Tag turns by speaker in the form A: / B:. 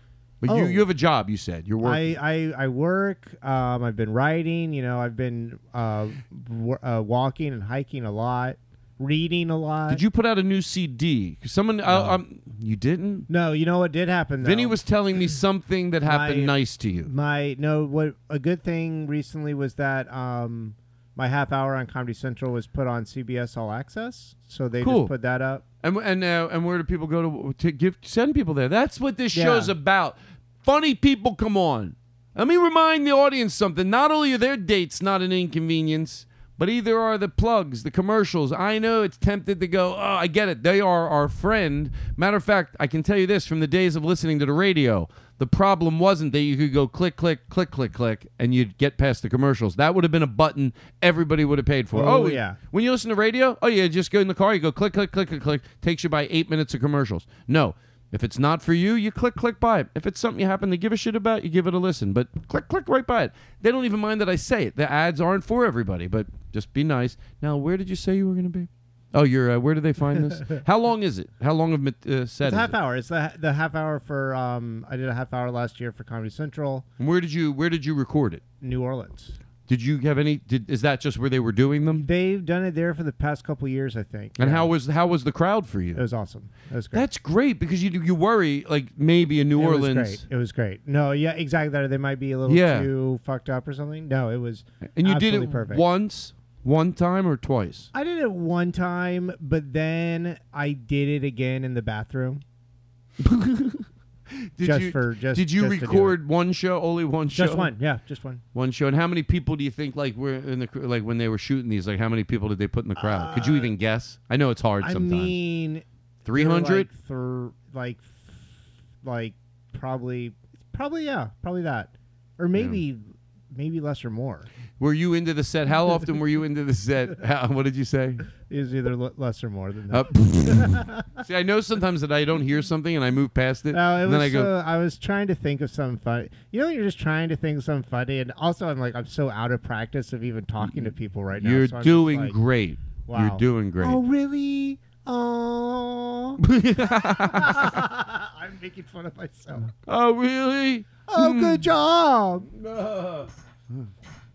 A: But
B: Oh.
A: you, you have a job. You said you're working.
B: I, I, I work. Um, I've been writing. You know, I've been uh, w- uh, walking and hiking a lot, reading a lot.
A: Did you put out a new CD? 'Cause Someone, I, um, you didn't.
B: No, you know what did happen. Though?
A: Vinny was telling me something that happened
B: My-
A: nice to you.
B: my no. What a good thing recently was that um, my half hour on Comedy Central was put on CBS All Access, so they
A: Cool.
B: just put that up.
A: And and uh, and where do people go to to give send people there? That's what this
B: Yeah.
A: show's about. Funny people come on. Let me remind the audience something. Not only are their dates not an inconvenience, but either are the plugs, the commercials. I know it's tempted to go, oh, I get it. They are our friend. Matter of fact, I can tell you this from the days of listening to the radio. The problem wasn't that you could go click, click, click, click, click, and you'd get past the commercials. That would have been a button everybody would have paid for.
B: Oh,
A: we-
B: yeah.
A: when you listen to radio, oh yeah, just go in the car, you go click, click, click, click, click. Takes you by eight minutes of commercials. No. If it's not for you, you click, click by it. If it's something you happen to give a shit about, you give it a listen. But click, click right by it. They don't even mind that I say it. The ads aren't for everybody, but just be nice. Now, where did you say you were going to be? Oh, you're. Uh, where do they find this? How long is it? How long have uh, said?
B: It's half hour. It's the the half hour for um. I did a half hour last year for Comedy Central,
A: Where did you Where did you record it?
B: New Orleans.
A: Did you have any? Did, is that just where they were doing them?
B: They've done it there for the past couple years, I think.
A: And
B: Yeah.
A: how was how was the crowd for
B: It
A: you?
B: was awesome. That was great.
A: That's great because you you worry like maybe in New
B: It was
A: Orleans,
B: great. It was great. No, yeah, exactly. That they might be a little
A: Yeah.
B: too fucked up or something. No, it was.
A: and you did
B: absolutely
A: it
B: perfect.
A: once, one time or twice.
B: I did it one time, but then I did it again in the bathroom.
A: Did
B: Just
A: you
B: for- just-
A: did you
B: just to do
A: record one show only one show
B: Just one, yeah, just one.
A: one show and how many people do you think like were in the cr- like when they were shooting these like how many people did they put in the crowd? Could you even guess? I know it's hard
B: Uh, I
A: sometimes.
B: mean,
A: Three hundred.
B: like, thr- like, like probably, probably yeah, probably that, or maybe, maybe less or more.
A: Were you into the set? How often were you into the set? How, what did you say?
B: It was either l- less or more than that.
A: Uh, See, I know sometimes that I don't hear something and I move past it,
B: No, it
A: and
B: was.
A: then I go,
B: uh, I was trying to think of something funny. You know, when you're just trying to think of something funny, and also I'm like, I'm so out of practice of even talking to people right now.
A: "You're
B: so I'm just
A: doing
B: like,
A: great.
B: wow.
A: You're doing great."
B: Oh really? Oh. I'm making fun of myself.
A: Oh, really?
B: Oh, good job.